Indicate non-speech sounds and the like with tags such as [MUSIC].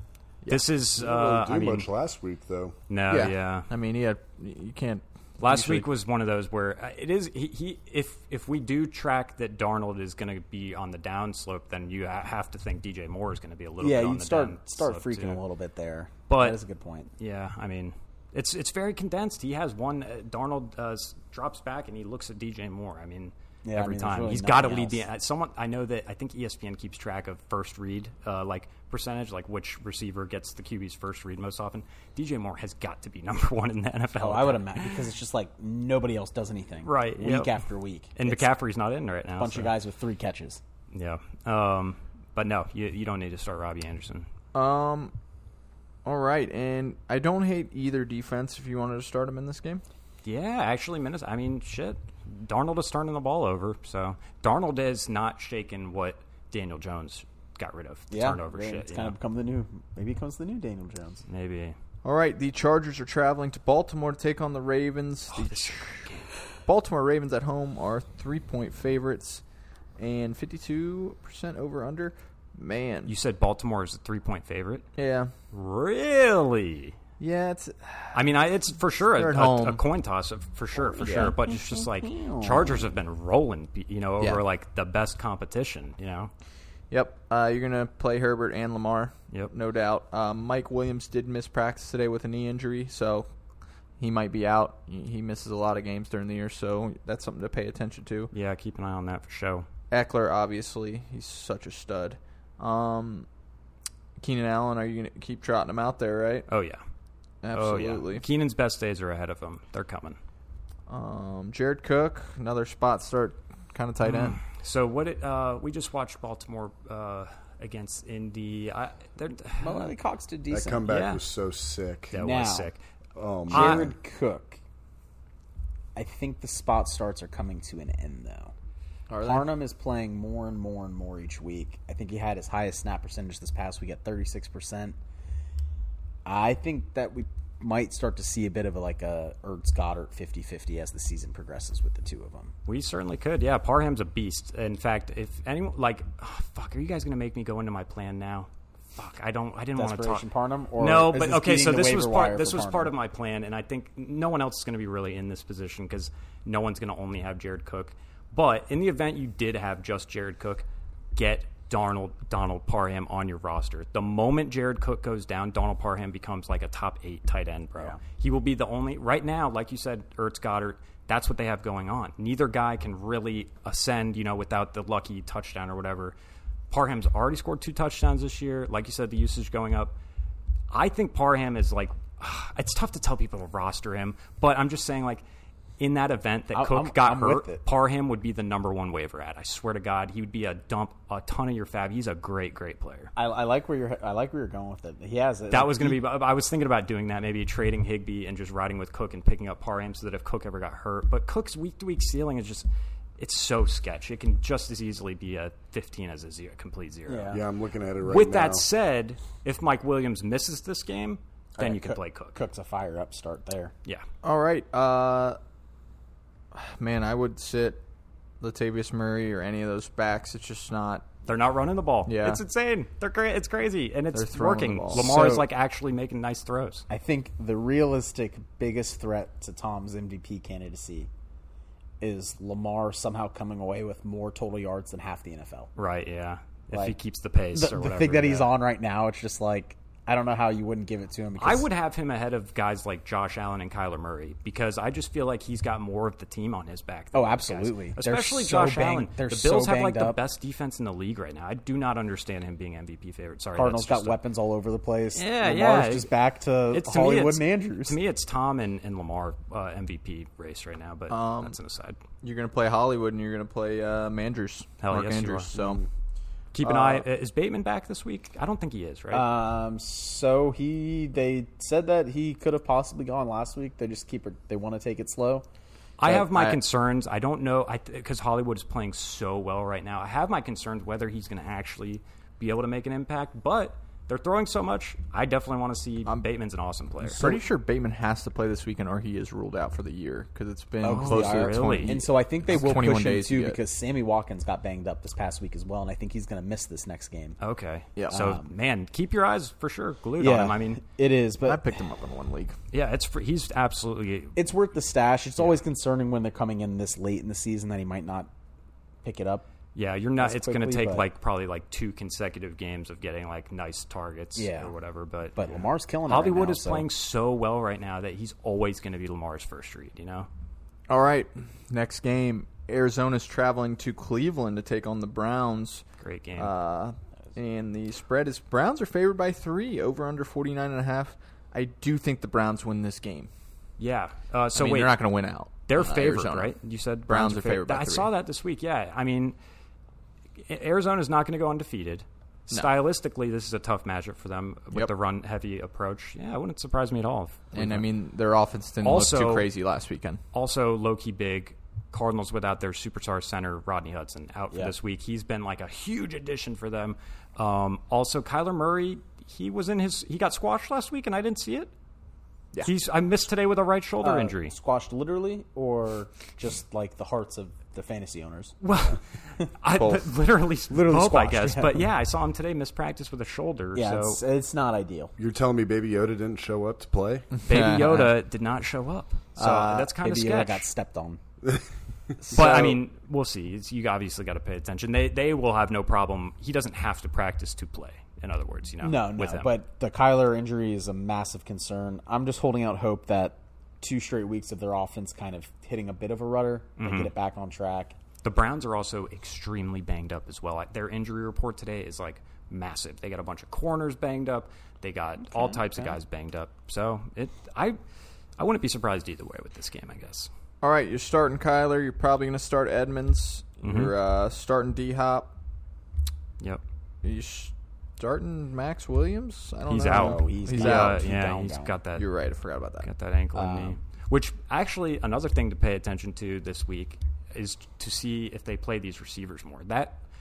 this is. Didn't really Uh, do I mean, much last week though. no, uh, Yeah. yeah. I mean, he had. You can't. Last usually- week was one of those where uh, it is he, he if if we do track that Darnold is going to be on the downslope, then you ha- have to think DJ Moore is going to be a little Yeah, bit on you the start start downslope, freaking too. a little bit there. But- that is a good point. Yeah, I mean, it's it's very condensed. He has one. Uh, Darnold uh, s- drops back and he looks at DJ Moore. I mean, Yeah, I every mean, there's time really he's got to nothing lead the else. uh, someone. I know that I think E ESPN keeps track of first read, uh, like percentage, like which receiver gets the QB's first read most often. DJ Moore has got to be [LAUGHS] number one in the NFL. Oh, I would imagine because it's just like nobody else does anything. Right, week yep. after week, And It's McCaffrey's not in right now. a bunch so- of guys with three catches. Yeah. Um, but no, you, you don't need to start Robbie Anderson. Um. All right, and I don't hate either defense. If you wanted to start him in this game, Yeah, actually, Minnesota. I mean, shit. Darnold is turning the ball over, so Darnold is not shaking what Daniel Jones got rid of. The Yeah, turnover really, shit. It's you kind know? of become the new. Maybe it becomes the new Daniel Jones. Maybe. all right. The Chargers are traveling to Baltimore to take on the Ravens. Oh, The Baltimore Ravens at home are three-point favorites, and fifty-two percent over/under. Man, You said Baltimore is a three point favorite? yeah, Really? yeah. It's I mean, I, it's for sure They're a, at a, home. a coin toss, of- for sure, for sure. But it's just like Chargers have been rolling, you know, over Yeah. like the best competition, you know? Yep. Uh, you're going to play Herbert and Lamar. Yep. No doubt. Uh, Mike Williams did miss practice today with a knee injury, so he might be out. He he misses a lot of games during the year, so that's something to pay attention to. Yeah, keep an eye on that for sure. Eckler, obviously, he's such a stud. Um, Keenan Allen, are you going to keep trotting him out there, right? Oh, yeah. Oh, Absolutely. yeah. Keenan's best days are ahead of him. They're coming. Um, Jared Cook, another spot start kind of tight end. Mm. So what it uh, we just watched Baltimore uh, against Indy. I, they're, [SIGHS] Molly Cox did That decent. comeback Yeah. was so sick. that Now. was sick. Oh man. Jared Cook. I think the spot starts are coming to an end though. they? Parnum is playing more and more and more each week. I think he had his highest snap percentage this past week at thirty six percent. I think that we might start to see a bit of a, like a Ertz Goddard 50-50 as the season progresses with the two of them. We certainly could. Yeah, Parham's a beast. In fact, if anyone like, oh, fuck, are you guys gonna make me go into my plan now? Fuck, I don't. I didn't want to Desperation talk. Parnum, or no, is but this okay. being So the this waiver was wire part. This for was part Parnum? of my plan, and I think no one else is going to be really in this position because no one's going to only have Jared Cook. But in the event you did have just Jared Cook, get Darnold Donald Parham on your roster. The moment Jared Cook goes down, Donald Parham becomes like a top eight tight end, bro. He will be the only right now. Like you said, Ertz Goddard. That's what they have going on. Neither guy can really ascend, you know, without the lucky touchdown or whatever. Parham's already scored two touchdowns this year. Like you said, the usage going up. I think Parham is like, [SIGHS] it's tough to tell people to roster him, but I'm just saying, like, in that event that I'm- Cook I'm- got I'm with hurt, it. Parham would be the number one waiver ad. I swear to God, he would be a dump, a ton of your fab. He's a great, great player. I, I like where you're. I like where you're going with it. He has it. That was going to be. I was thinking about doing that, maybe trading Higby and just riding with Cook and picking up Parham, so that if Cook ever got hurt, but Cook's week to week ceiling is just, it's so sketch. It can just as easily be a 15 as a zero, complete zero. Yeah. Yeah, I'm looking at it right With now. that said, if Mike Williams misses this game, then you can play Cook. Cook's a fire up start there. Yeah. All right. Uh, man, I would sit Latavius Murray or any of those backs. It's just not. They're not running the ball. Yeah. It's insane. They're cra- It's crazy. And They're it's throwing the working. ball. Lamar is So- like actually making nice throws. I think the realistic biggest threat to Tom's MVP candidacy is Lamar somehow coming away with more total yards than half the NFL. Right. Yeah. if he Like, keeps the pace The, or the whatever. thing that he's yeah. on right now, it's just like I don't know how you wouldn't give it to him. I Because would have him ahead of guys like Josh Allen and Kyler Murray because I just feel like he's got more of the team on his back. than Oh, those guys. absolutely. They're Especially so Josh bang- Allen. they're the Bills so have like banged the up. best defense in the league right now. I do not understand him being MVP favorite. Sorry, Cardinals that's got just a- weapons all over the place. Yeah, Lamar's yeah. just back to It's to me, Hollywood it's- and Andrews. To me, it's Tom and, and Lamar uh, MVP race right now. But Um, that's an aside. You're going to play Hollywood and you're going to play uh, Mandrews. Hell Mark yes, you are. Mm. Andrews. So Keep an eye. uh, Is Bateman back this week? I don't think he is. Right. Um, so he they said that he could have possibly gone last week. They just keep it. They want to take it slow. I have my I- concerns. I don't know because Hollywood is playing so well right now. I have my concerns whether he's going to actually be able to make an impact. But they're throwing so much. I definitely want to see Bateman's an awesome player. pretty sure Bateman has to play this weekend or he is ruled out for the year because it's been close to the IR. Oh, Really? 20. And so I think they It's will 21 push him days to too get- because Sammy Watkins got banged up this past week as well, and I think he's going to miss this next game. Okay. Yeah. So man, keep your eyes for sure glued on him. I mean, it is, I but picked him up in one league. yeah, it's fr- he's absolutely it's worth the stash. It's always concerning when they're coming in this late in the season that he might not pick it up. Yeah, you're not. as It's going to quickly, take but- like probably like two consecutive games of getting like nice targets, Yeah. or whatever. But But Lamar's killing it right Hollywood now, is so- playing so well right now that he's always going to be Lamar's first read. You know, All right. Next game. Arizona's traveling to Cleveland to take on the Browns. great game. Uh, and the spread is Browns are favored by three, over under 49 and a half. I do think the Browns win this game. yeah. Uh, I so mean, wait, they're not going to win out. They're uh, favored, Arizona. right? You said Browns, are fav- favored. by I three. saw that this week. Yeah, I mean, A- Arizona's not going to go undefeated. Stylistically, this is a tough matchup for them with Yep. the run-heavy approach. Yeah, it wouldn't surprise me at all. if- And I mean, their offense didn't look Also- too crazy last weekend. also low key big. Cardinals without their superstar center Rodney Hudson out for Yeah. this week. He's been like a huge addition for them. Um, also, Kyler Murray, he was in his he got squashed last week, and I didn't see it. Yeah. He's I missed today with a right shoulder Uh, injury. squashed literally, or just like the hearts of the fantasy owners. [LAUGHS] [LAUGHS] Well, I, Both. literally Literally both, I squashed, guess. yeah. But yeah, I saw him today miss practice with a shoulder. so Yeah, it's, it's not ideal. You're telling me Baby Yoda didn't show up to play? [LAUGHS] uh, Baby Yoda did not show up. So Uh, that's kind of Maybe sketch. uh, Yoda got stepped on. But I mean, we'll see. It's, you obviously got to pay attention. They they will have no problem. He doesn't have to practice to play. In other words, you know, No, no, um, with him. but the Kyler injury is a massive concern. I'm just holding out hope that two straight weeks of their offense kind of hitting a bit of a rudder, they Mm-hmm. get it back on track. the Browns are also extremely banged up as well. Their injury report today is like massive. They got a bunch of corners banged up. They got all types of guys banged up. So it, I, I wouldn't be surprised either way with this game. I guess. All right, you're starting Kyler. You're probably going to start Edmonds. Mm-hmm. You're uh, starting D Hop. Yep. You sh- starting Max Williams? I don't He's know. out. No, he's He's down. out. Yeah, Down, he's down. got that. You're right. I forgot about that. got that ankle and knee. Which actually, another thing to pay attention to this week is to see if they play these receivers more. That